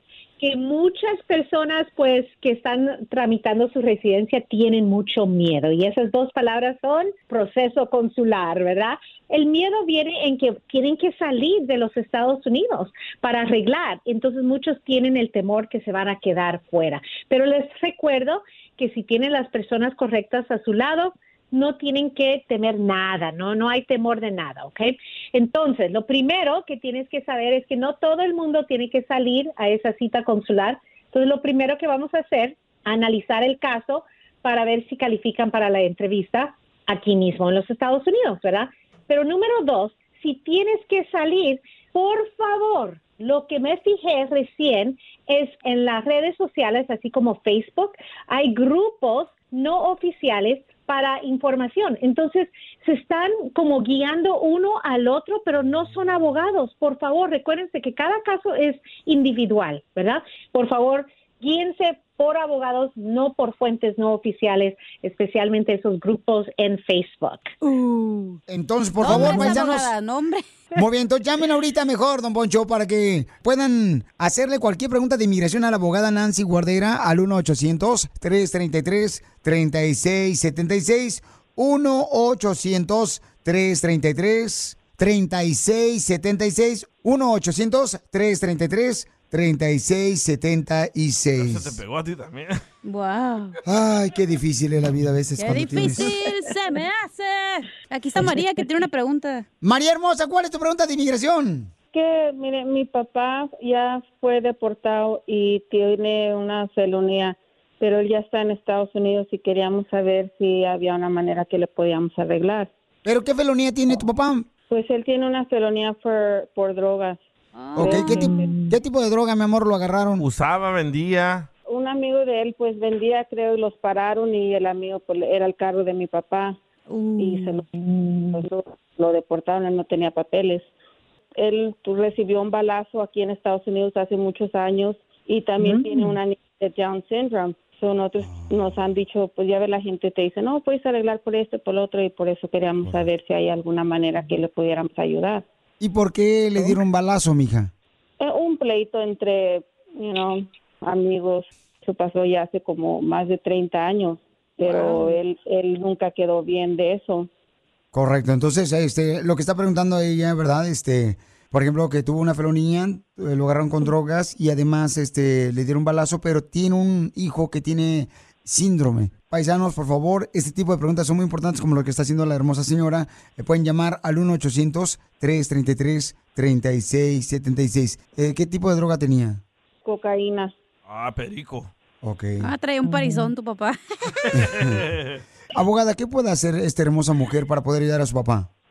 que muchas personas pues que están tramitando su residencia tienen mucho miedo y esas dos palabras son proceso consular, ¿verdad? El miedo viene en que tienen que salir de los Estados Unidos para arreglar, entonces muchos tienen el temor que se van a quedar fuera, pero les recuerdo que si tienen las personas correctas a su lado, no tienen que temer nada, no, no hay temor de nada, ¿ok? Entonces, lo primero que tienes que saber es que no todo el mundo tiene que salir a esa cita consular. Entonces, lo primero que vamos a hacer, analizar el caso para ver si califican para la entrevista aquí mismo en los Estados Unidos, ¿verdad? Pero número dos, si tienes que salir, por favor, lo que me fijé recién es en las redes sociales, así como Facebook, hay grupos no oficiales para información. Entonces, se están como guiando uno al otro, pero no son abogados. Por favor, recuérdense que cada caso es individual, ¿verdad? Por favor, guíense por abogados, no por fuentes no oficiales, especialmente esos grupos en Facebook. Entonces, por favor, paisanos. Muy bien, entonces llamen ahorita mejor, don Poncho, para que puedan hacerle cualquier pregunta de inmigración a la abogada Nancy Guardera al 1-800-333-3676. 1-800-333-3676. 1-800-333-3676. Se te pegó a ti también. Wow. Ay, qué difícil es la vida a veces. Qué cuando tienes- difícil se me hace. Aquí está María que tiene una pregunta. María Hermosa, ¿cuál es tu pregunta de inmigración? Que, mire, mi papá ya fue deportado y tiene una celonía, pero él ya está en Estados Unidos y queríamos saber si había una manera que le podíamos arreglar. ¿Pero qué felonía tiene tu papá? Pues él tiene una felonía por, por drogas. Ok, ¿qué, ti- qué tipo de droga, mi amor, lo agarraron? Mm. Usaba, vendía. Un amigo de él pues vendía, creo, y los pararon y el amigo pues, era el carro de mi papá y se lo, pues, lo, lo deportaron, él no tenía papeles. Él tu- recibió un balazo aquí en Estados Unidos hace muchos años y también Mm. tiene una niña de Down syndrome. So, nosotros nos han dicho, pues ya ve la gente te dice, no, puedes arreglar por esto, por lo otro y por eso queríamos saber si hay alguna manera que le pudiéramos ayudar. ¿Y por qué le dieron balazo, mija? Eh, un pleito entre, you know, amigos. Eso pasó ya hace como más de 30 años, pero Wow. él, él nunca quedó bien de eso. Correcto, entonces este, lo que está preguntando ella, ¿verdad? Este, por ejemplo, que tuvo una felonía, eh, lo agarraron con drogas y además este, le dieron balazo, pero tiene un hijo que tiene síndrome. Paisanos, por favor, este tipo de preguntas son muy importantes como lo que está haciendo la hermosa señora. Eh, pueden llamar al 1-800-333-3676. Eh, ¿Qué tipo de droga tenía? Cocaína. Ah, perico. Ok. Ah, trae un parizón tu papá. Abogada, ¿qué puede hacer esta hermosa mujer para poder ayudar a su papá?